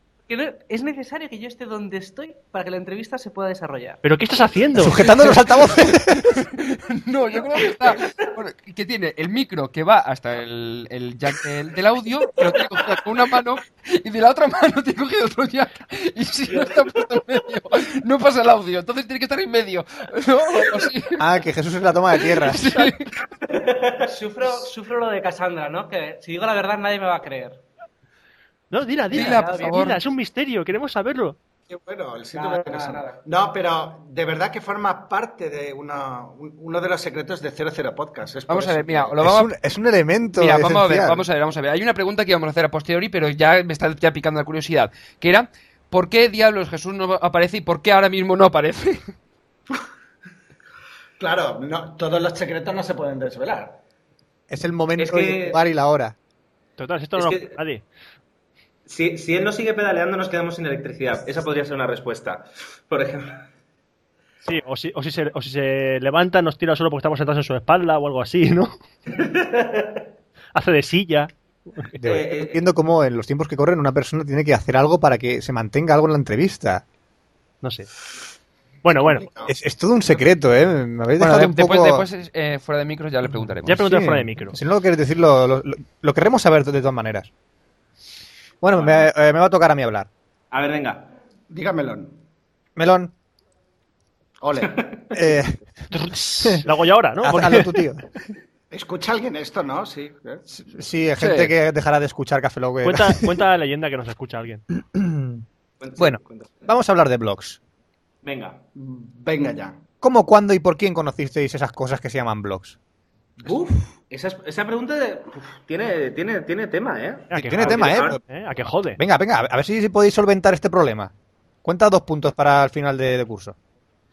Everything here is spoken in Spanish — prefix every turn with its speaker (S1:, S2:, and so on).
S1: es necesario que yo esté donde estoy para que la entrevista se pueda desarrollar.
S2: ¿Pero qué estás haciendo?
S3: Sujetando los altavoces.
S4: No, yo creo que está. bueno, que tiene el micro que va hasta el, el jack del, del audio, que lo tiene cogido con una mano, y de la otra mano tiene cogido otro jack. Y si no está puesto en medio, no pasa el audio. Entonces tiene que estar en medio. ¿No? O sí.
S3: Ah, que Jesús es la toma de tierra.
S1: Sufro, sufro lo de Cassandra, ¿no? Que si digo la verdad nadie me va a creer.
S2: No, dila, dila.
S4: Dila, por favor.
S2: Dila, es un misterio, queremos saberlo.
S5: Qué bueno, el
S1: Nada,
S5: síndrome de Cassandra.
S1: nada, nada.
S5: No, pero de verdad que forma parte de una- un- uno de los secretos de 00 Podcast. es por
S4: Vamos a
S5: eso
S4: ver, mira,
S5: que-
S4: lo
S3: Es
S4: vamos
S3: un, es un elemento.
S4: Mira, vamos a ver,
S3: esencial.
S4: vamos a ver, vamos a ver. Hay una pregunta que íbamos a hacer a posteriori, pero ya me está ya picando la curiosidad, que era ¿por qué diablos Jesús no aparece y por qué ahora mismo no aparece?
S5: Claro, no, todos los secretos no se pueden desvelar.
S3: Es el momento,
S6: Es que-
S3: el lugar y la hora.
S2: Total, esto
S6: Es
S2: no
S6: que-
S2: lo. Nadie.
S6: Si, si él no sigue pedaleando, nos quedamos sin electricidad. Esa podría ser una respuesta. Por ejemplo.
S2: Sí, o si, o si se, o si se levanta, nos tira solo porque estamos sentados en su espalda o algo así, ¿no? Hace de silla.
S3: De verdad,
S6: Eh, eh,
S3: no entiendo cómo en los tiempos que corren una persona tiene que hacer algo para que se mantenga algo en la entrevista.
S2: No sé. Bueno, bueno.
S3: Es, es todo un secreto, ¿eh? Me habéis
S4: Bueno,
S3: dejado
S4: de-
S3: un
S4: después,
S3: poco...
S4: después, eh, fuera de micro ya le preguntaremos.
S2: Ya pregunté
S3: Sí.
S2: fuera de micro.
S3: Si no lo quieres decir, lo, lo- lo querremos saber de todas maneras. Bueno, me, eh, me va a tocar a mí hablar.
S6: A ver, venga.
S5: Dígamelo.
S3: Melón,
S5: Ole.
S3: eh,
S2: Lo hago yo ahora, ¿no?
S3: haz-
S2: Porque-
S3: hazlo tú, tío.
S5: ¿Escucha alguien esto, no? Sí. ¿eh?
S3: Sí, hay gente
S4: Sí.
S3: que dejará de escuchar Café Lock. eh.
S2: Cuenta, cuenta la leyenda que nos escucha alguien.
S6: Cuéntame,
S3: Bueno.
S6: cuéntame.
S3: Vamos a hablar de blogs.
S6: Venga.
S5: Venga ya.
S3: ¿Cómo, cuándo y por quién conocisteis esas cosas que se llaman blogs?
S6: Uf, esa, es- esa pregunta de- uf, tiene, tiene, tiene tema, ¿eh?
S3: Tiene tema, ¿eh?
S2: ¿A Ah, que jode?
S3: Venga, venga, a ver si, si podéis solventar este problema. Cuenta dos puntos para el final de, de curso.